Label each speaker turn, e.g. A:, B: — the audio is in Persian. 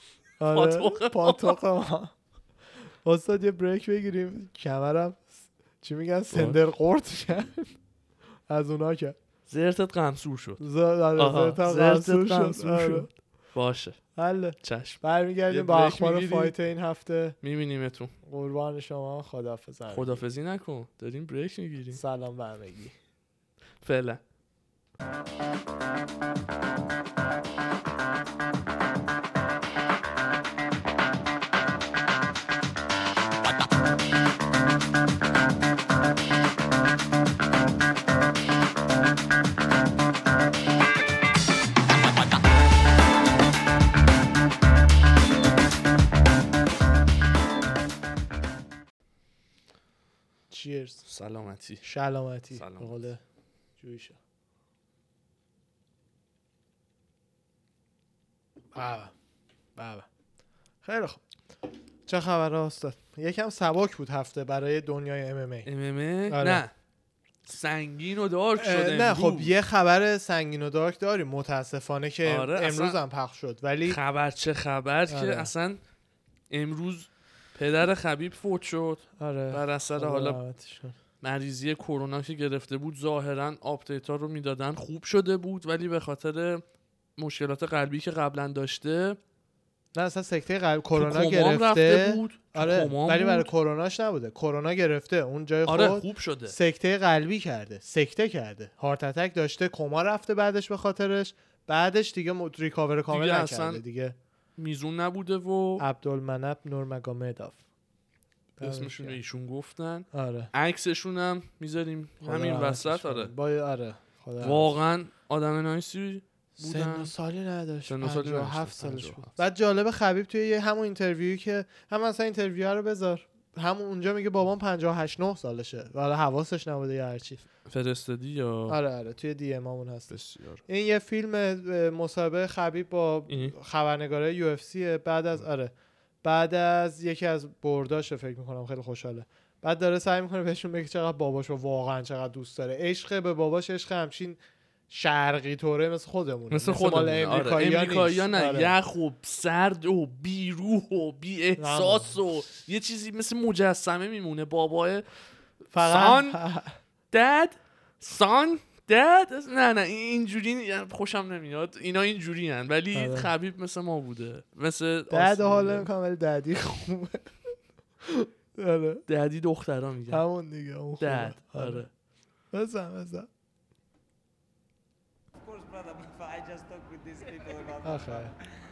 A: آره
B: پاتوق ما.
A: پاتوق ما استاد یه بریک بگیریم کمرم س- چی میگن سندر قورت کرد از اونا کرد
B: زرتت قمصور شد
A: ز- آره،
B: آها،
A: زرتم
B: زرتت
A: قمصور شد
B: قمصور
A: آره.
B: شد. باشه
A: حله
B: چشم
A: برمیگردیم
B: یه
A: با
B: بریک
A: اخبار
B: می‌گیریم.
A: فایت این هفته
B: میبینیمتون
A: قربان شما خداحافظ همگی.
B: خدافزی نکن داریم بریک میگیریم
A: سلام به همگی
B: فعلا
A: چیرز
B: سلامتی
A: شلامتی
B: سلامت.
A: به قول جویشا بابا بابا خیلی خوب چه خبر استاد یکم سبک بود هفته برای دنیای ام ام ای
B: اممه
A: آره.
B: نه سنگین و دارک شده
A: نه خب
B: امروز.
A: یه خبر سنگین و دارک داریم متاسفانه که
B: آره، اصلا-
A: امروز هم پخش شد ولی
B: خبر چه خبر
A: آره.
B: که اصلا امروز پدر خبیب فوت شد
A: آره
B: بر اثر
A: خدا
B: آره. حالا
A: آره. رحمتش کنه.
B: مریضی کرونا که گرفته بود ظاهرا آپدیت ها رو میدادن خوب شده بود ولی به خاطر مشکلات قلبی که قبلا داشته
A: نه اصلا سکته قلب
B: تو
A: کرونا
B: کمام رفته
A: گرفته
B: بود تو
A: آره
B: کمام
A: ولی برای
B: بود.
A: کروناش نبوده کرونا گرفته اون جای خود
B: آره خوب شده
A: سکته قلبی کرده سکته کرده هارت اتک داشته کما رفته بعدش به خاطرش بعدش دیگه م- ریکاور کامل
B: دیگه
A: نکرده
B: اصلا-
A: دیگه
B: میزون نبوده و
A: آره. عبدالمنب نورمگامداف
B: اسمشون رو ایشون گفتن
A: آره
B: عکسشون هم میذاریم
A: خدا
B: همین
A: رحمتش
B: وسط
A: کنه.
B: آره
A: با آره خدا رحمتش
B: واقعا آدم نایسی
A: کنه. سن
B: بودن.
A: و سالی نداشت
B: سن و سالی
A: 57
B: نداشت.
A: سالش بود
B: 57.
A: بعد جالب خبیب توی یه همون اینترویویی که هم اصلا اینترویو رو بذار همون اونجا میگه بابام 58 9 سالشه و حالا حواسش نبوده یا هرچی
B: فرستادی یا
A: آره آره توی دی ام همون هستش
B: بسیار
A: این یه فیلم اه، مصاحبه خبیب با
B: اینی؟
A: خبرنگاره یو اف بعد از آره بعد از یکی از برداشه فکر میکنم خیلی خوشحاله بعد داره سعی میکنه بهشون بگه چقدر باباشو واقعا چقدر دوست داره عشق به باباش عشق همچین شرقی طوره مثل خودمونه
B: مثل
A: مال
B: خودمونه آره
A: امریکایی‌ها
B: امریکایی‌ها
A: نیست.
B: نه
A: آره.
B: یخ و سرد و بیروح و بی احساس و یه چیزی مثل مجسمه میمونه بابای
A: فقط
B: دد سان دد نه نه این- اینجوری نی- خوشم نمیاد اینا اینجوری هن ولی
A: آره.
B: خبیب مثل ما بوده مثل
A: دد
B: آسمونه.
A: حالا میکنم ولی ددی خوبه آره
B: ددی دخترا میگن
A: همون دیگه اون خوبه.
B: دد آره
A: بزن بزن
C: Of course, brother, but I just talk with these people about
A: آخه